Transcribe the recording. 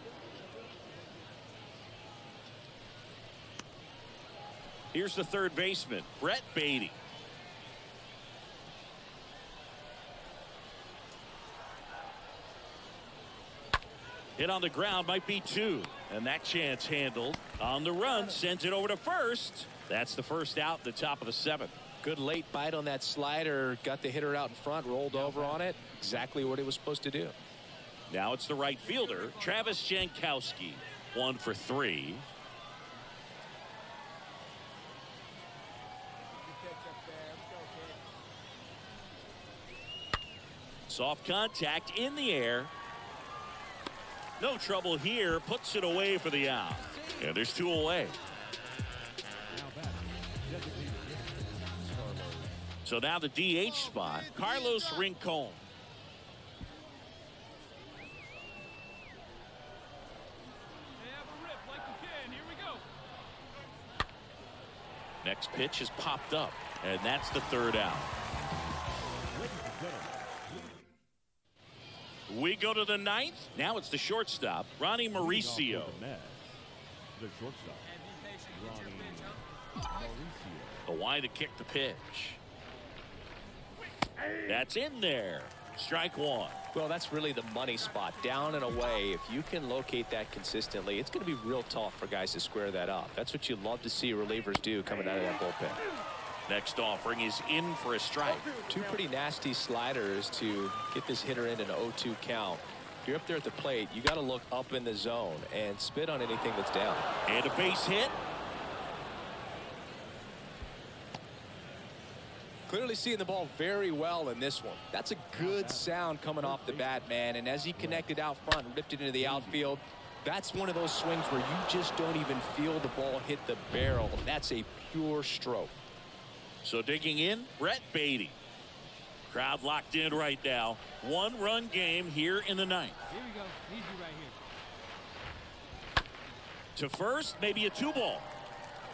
Here's the third baseman, Brett Baty. Hit on the ground might be two. And that chance handled on the run sends it over to first. That's the first out the top of the seventh. Good late bite on that slider. Got the hitter out in front, rolled over on it. Exactly what it was supposed to do. Now it's the right fielder, Travis Jankowski. One for three. Soft contact in the air. No trouble here. Puts it away for the out. And there's two away. So now the DH spot, Carlos Rincon. Next pitch is popped up, and that's the third out. We go to the ninth. Now it's the shortstop, Ronnie Mauricio. the Mets, shortstop, Ronnie Mauricio. The wide to kick the pitch. That's in there. Strike one. Well, that's really the money spot. Down and away. If you can locate that consistently, it's going to be real tough for guys to square that up. That's what you love to see relievers do coming out of that bullpen. Next offering is in for a strike. Two pretty nasty sliders to get this hitter in an 0-2 count. If you're up there at the plate, you got to look up in the zone and spit on anything that's down. And a base hit. Clearly seeing the ball very well in this one. That's a good sound coming off the bat, man. And as he connected out front and ripped it into the outfield, that's one of those swings where you just don't even feel the ball hit the barrel. That's a pure stroke. So digging in, Brett Baty. Crowd locked in right now. One run game here in the ninth. Here we go. Easy right here. To first, maybe a two ball.